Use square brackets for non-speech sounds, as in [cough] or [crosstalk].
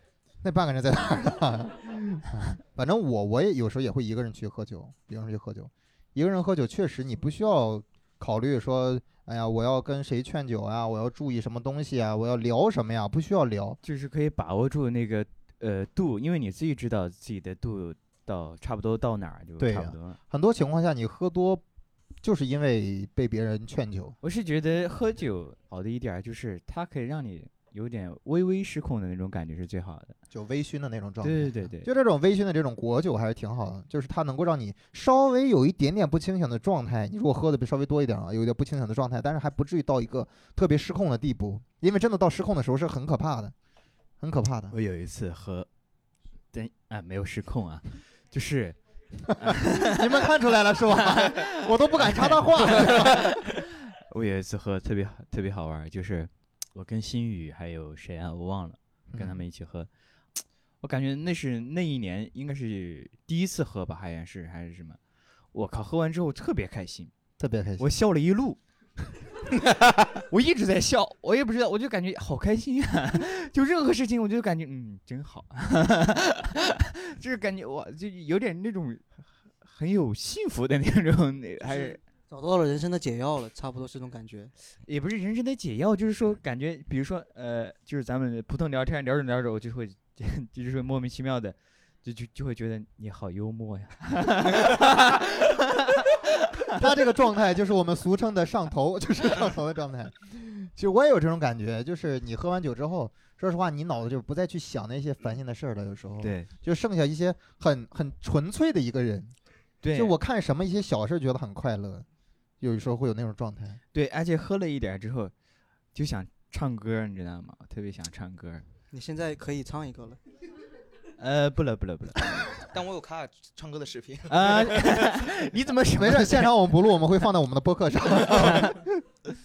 那半个人在哪儿呢？ [laughs] 反正我我也有时候也会一个人去喝酒，一个人去喝酒，一个人喝酒确实你不需要考虑说，哎呀，我要跟谁劝酒啊，我要注意什么东西啊，我要聊什么呀，不需要聊。就是可以把握住那个呃度，因为你自己知道自己的度到差不多到哪儿就对差呀不多了。很多情况下你喝多，就是因为被别人劝酒。我是觉得喝酒好的一点儿就是它可以让你有点微微失控的那种感觉是最好的。就微醺的那种状态。对对对对就这种微醺的这种果酒还是挺好的，就是它能够让你稍微有一点点不清醒的状态。你如果喝的稍微多一点啊，有一点不清醒的状态，但是还不至于到一个特别失控的地步，因为真的到失控的时候是很可怕的，很可怕的。我有一次喝，但啊没有失控啊， [laughs] 就是你们看出来了是吧？我都不敢插 [laughs] 他话。我有一次喝特别好特别好玩儿，就是我跟新宇还有谁啊我忘了。跟他们一起喝。我感觉那是那一年应该是第一次喝吧，好像是还是什么。我靠，喝完之后特别开心，特别开心。我笑了一路， [laughs] 我一直在笑，我也不知道，我就感觉好开心啊！ [laughs] 就任何事情，我就感觉嗯，真好， [laughs] 就是感觉我就有点那种很有幸福的那种，还是找到了人生的解药了，差不多是这种感觉。也不是人生的解药，就是说感觉，比如说呃，就是咱们普通聊天聊着聊着，我就会 [laughs] 就是说莫名其妙的，就就就会觉得你好幽默呀。他这个状态就是我们俗称的上头， [laughs] 就是上头的状态。其实我也有这种感觉，就是你喝完酒之后，说实话，你脑子就不再去想那些烦心的事儿了，有时候。对就剩下一些很很纯粹的一个人。对，就我看什么一些小事觉得很快乐，有时候会有那种状态。对，而且喝了一点儿之后，就想唱歌，你知道吗？我特别想唱歌。你现在可以唱一个了，呃，不了不了不了，但我有卡卡唱歌的视频， [laughs] 啊、 [laughs] 你怎么什么没事，都 [laughs] 现场我们不录，我们会放到我们的播客上。 [laughs]